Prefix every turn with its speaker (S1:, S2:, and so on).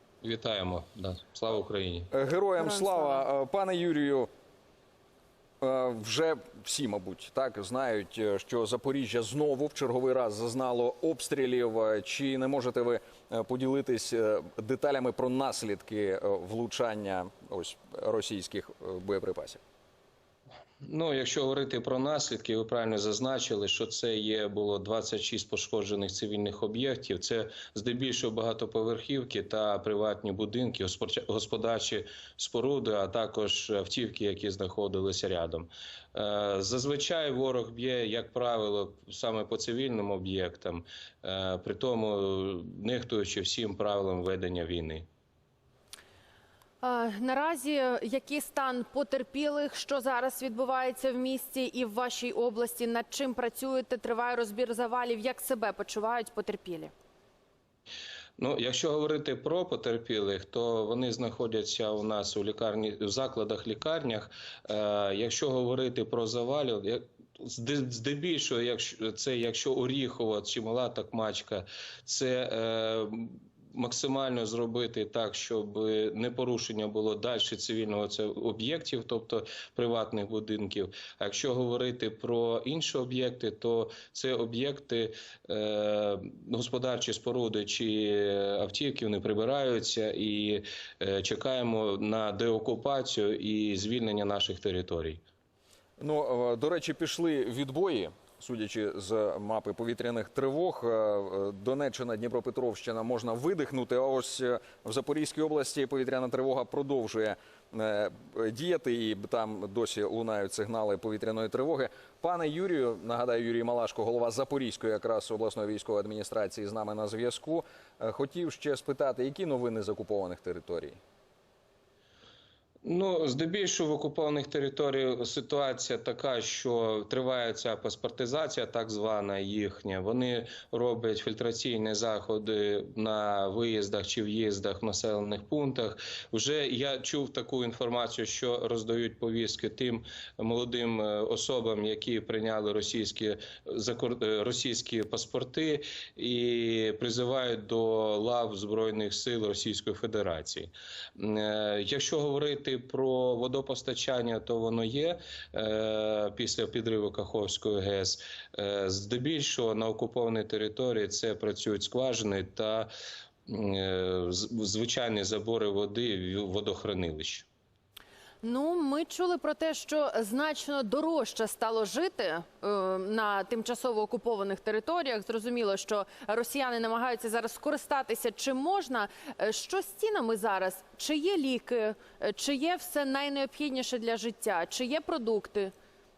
S1: Вітаємо. Да. Слава Україні.
S2: Героям
S3: Героям
S2: слава, Е, пане Юрію. е, Вже всі, мабуть, так знають, е, що Запоріжжя знову в черговий раз зазнало обстрілів. Чи не можете ви поділитись деталями про наслідки влучання ось російських боєприпасів?
S1: Ну, якщо говорити про наслідки, ви правильно зазначили, що це є було 26 пошкоджених цивільних об'єктів. Це здебільшого багатоповерхівки та приватні будинки, господарчі- споруди, а також автівки, які знаходилися рядом. Е, Зазвичай ворог б'є, як правило, саме по цивільним об'єктам, е, при тому нехтуючи всім правилам ведення війни.
S3: Наразі який стан потерпілих, що зараз відбувається в місті і в вашій області? Над чим працюєте? Триває розбір завалів. Як себе почувають потерпілі?
S1: Ну, якщо говорити про потерпілих, то вони знаходяться у нас у лікарні в закладах лікарнях. Е, якщо говорити про завалів, як- здебільшого, якщо це якщо Оріхова чи Мала Такмачка, це е, максимально зробити так, щоб не порушення було далі цивільного це об'єктів, тобто приватних будинків. А якщо говорити про інші об'єкти, то це об'єкти е, господарчі споруди чи автівки вони прибираються і е, чекаємо на деокупацію і звільнення наших територій.
S2: Ну, е, до речі, пішли відбої, судячи з мапи повітряних тривог. Е, е, Донеччина, Дніпропетровщина можна видихнути. А ось е, в Запорізькій області повітряна тривога продовжує діяти, і там досі лунають сигнали повітряної тривоги. Пане Юрію, нагадаю, Юрій Малашко, голова Запорізької якраз обласної військової адміністрації, з нами на зв'язку. Хотів ще спитати, які новини з окупованих територій?
S1: Ну, здебільшого в окупованих територіях ситуація така, що триває ця паспортизація, так звана їхня. Вони роблять фільтраційні заходи на виїздах чи в'їздах в населених пунктах. Вже я чув таку інформацію, що роздають повістки тим молодим е, особам, які прийняли російські е, російські паспорти, і призивають до лав збройних сил Російської Федерації. Е, Якщо говорити про водопостачання, то воно є е, після підриву Каховської ГЕС. Е, Здебільшого на окупованій території це працюють скважини та е, звичайні забори води в водохранилищ.
S3: Ну, ми чули про те, що значно дорожче стало жити е, на тимчасово окупованих територіях. Зрозуміло, що росіяни намагаються зараз скористатися чим можна. Е, Що з цінами зараз? Чи є ліки, Е, чи є все найнеобхідніше для життя, чи є продукти?